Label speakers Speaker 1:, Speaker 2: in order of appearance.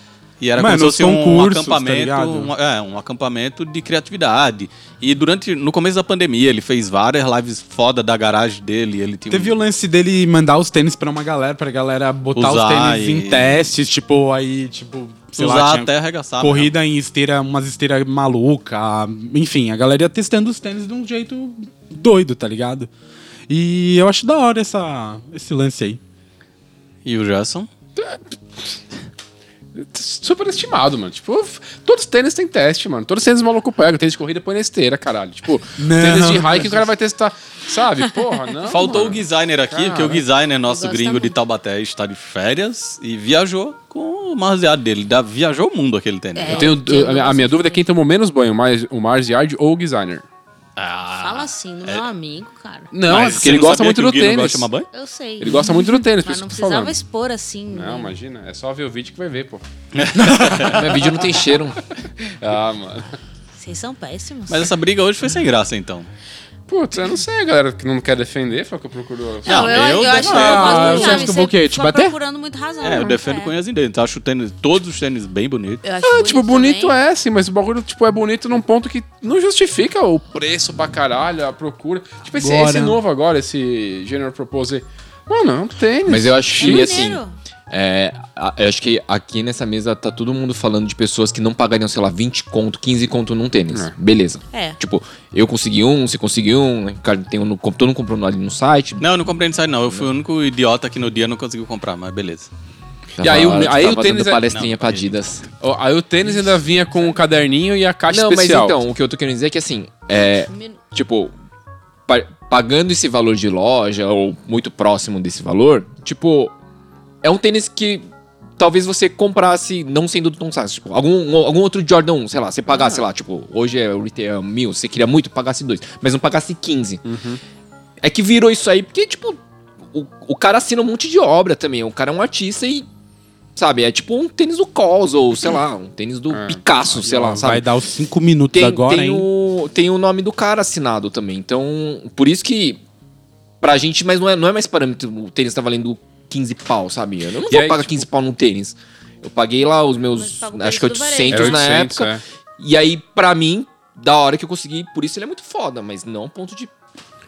Speaker 1: E era
Speaker 2: Mano,
Speaker 1: como
Speaker 2: os
Speaker 1: se fosse um
Speaker 2: concursos, tá
Speaker 1: acampamento,
Speaker 2: ligado?
Speaker 1: um, é, um acampamento de criatividade. E durante no começo da pandemia ele fez várias lives foda da garagem dele, ele tinha
Speaker 2: Teve
Speaker 1: um-
Speaker 2: o lance dele mandar os tênis pra uma galera, pra galera botar
Speaker 1: Usar
Speaker 2: os tênis
Speaker 1: e-
Speaker 2: em testes, tipo, aí, tipo, sei
Speaker 1: usar
Speaker 2: lá, tinha
Speaker 1: até arregaçar. né?
Speaker 2: corrida em esteira, umas esteiras maluca, enfim, a galera ia testando os tênis de um jeito doido, tá ligado? E eu acho da hora essa, esse lance aí.
Speaker 1: né? E o Gerson?
Speaker 3: Superestimado, mano. Tipo, f- todos os tênis tem teste, mano. Todos os tênis maluco pega. Tênis de corrida põe na esteira, caralho. Tipo,
Speaker 2: Não.
Speaker 3: tênis de hike o cara vai testar. Sabe? Porra, não.
Speaker 1: Faltou o
Speaker 3: mano.
Speaker 1: designer aqui, porque o designer nosso
Speaker 4: gosto
Speaker 1: gringo de
Speaker 4: muito.
Speaker 1: Taubaté está de férias e viajou com o marzeado dele. Da, viajou o mundo aquele tênis.
Speaker 4: É.
Speaker 3: Eu tenho, eu- a minha dúvida é quem tomou menos banho, mais, o Mars Yard ou o designer.
Speaker 1: Ah,
Speaker 4: Fala assim do meu amigo, cara.
Speaker 3: Não,
Speaker 1: mas
Speaker 3: porque
Speaker 1: você
Speaker 3: ele
Speaker 1: não
Speaker 3: gosta
Speaker 1: sabia
Speaker 3: muito
Speaker 1: que
Speaker 3: do
Speaker 1: o Gui não gosta
Speaker 3: tênis.
Speaker 1: de tomar banho?
Speaker 4: Eu sei.
Speaker 3: Ele gosta muito do tênis, por
Speaker 4: Mas
Speaker 3: isso
Speaker 4: não
Speaker 3: que eu tô
Speaker 4: precisava
Speaker 3: falando.
Speaker 4: expor assim.
Speaker 3: Não,
Speaker 4: né?
Speaker 3: imagina. É só ver o vídeo que vai ver, pô.
Speaker 5: Meu vídeo não tem cheiro.
Speaker 3: Ah, mano.
Speaker 4: Vocês são péssimos.
Speaker 1: Mas assim, essa briga hoje foi sem graça, então.
Speaker 3: Putz, eu não sei, a galera que não quer defender, foi o que eu procuro.
Speaker 1: Não, eu
Speaker 4: eu, acho que
Speaker 1: defendo.
Speaker 4: eu gosto
Speaker 2: Ah,
Speaker 4: do
Speaker 2: você
Speaker 4: Jaime,
Speaker 2: acha que eu vou o quê? Te
Speaker 4: foi
Speaker 2: bater?
Speaker 4: procurando muito razão.
Speaker 1: É, eu
Speaker 4: né?
Speaker 1: defendo com unhas e dedos. Acho o tênis, todos os tênis bem bonitos.
Speaker 4: Eu acho
Speaker 3: Ah, tipo, bonito
Speaker 4: também.
Speaker 3: é, sim, mas o bagulho tipo, é bonito num ponto que não justifica o preço pra caralho, a procura. Tipo, esse,
Speaker 2: Agora-
Speaker 3: esse novo agora, esse General Propose. Mano, é um tênis.
Speaker 5: Mas eu acho que,
Speaker 4: É
Speaker 5: assim.
Speaker 4: maneiro.
Speaker 5: é, a- eu acho que aqui nessa mesa tá todo mundo falando de pessoas que não pagariam, sei lá, 20 conto, 15 conto num tênis.
Speaker 3: É.
Speaker 5: Beleza.
Speaker 4: É.
Speaker 5: Tipo, eu consegui um, você conseguiu um, né? cara tem um, no- todo mundo comprou ali no site.
Speaker 1: Não, eu não comprei no site, não. Eu fui o único idiota que no dia não conseguiu comprar, mas beleza.
Speaker 5: Tava-
Speaker 3: aí o- aí
Speaker 5: tava
Speaker 3: o tênis
Speaker 5: dando
Speaker 3: é-
Speaker 5: palestrinha
Speaker 1: Não,
Speaker 5: pra
Speaker 1: aí-
Speaker 5: Adidas.
Speaker 3: Ó, Aí o tênis ainda vinha com o caderninho e a caixa
Speaker 5: Não,
Speaker 3: especial.
Speaker 5: mas então, o que eu tô querendo dizer é que assim, é, tipo, pa- pagando esse valor de loja ou muito próximo desse valor, tipo, é um tênis que talvez você comprasse não sendo do Tom Sachs, tipo, algum, algum outro Jordan 1, sei lá, você pagasse, sei lá, tipo, hoje é o retail mil, você queria muito, pagasse dois, mas não pagasse 15. É que virou isso aí porque, tipo, o, o cara assina um monte de obra também, o cara é um artista e, sabe, é tipo um tênis do Cos ou, sei lá, um tênis do
Speaker 3: É.
Speaker 5: Picasso, sei lá, sabe?
Speaker 2: Vai dar os cinco minutos
Speaker 5: tem,
Speaker 2: agora,
Speaker 5: tem
Speaker 2: hein?
Speaker 5: O, tem o nome do cara assinado também. Então, por isso que pra gente, mas não é, não é mais parâmetro. O tênis tá valendo 15 pau, sabe? Eu não vou
Speaker 3: aí,
Speaker 5: pagar
Speaker 3: tipo-
Speaker 5: 15 pau num tênis. Eu paguei lá os
Speaker 4: Mas
Speaker 5: meus,
Speaker 4: paga o
Speaker 5: acho que
Speaker 4: preço do
Speaker 5: 800
Speaker 4: varejo.
Speaker 5: na
Speaker 3: É, 800,
Speaker 5: época.
Speaker 3: é.
Speaker 5: E aí, pra mim, da hora que eu consegui, por isso ele é muito foda, mas não ao ponto de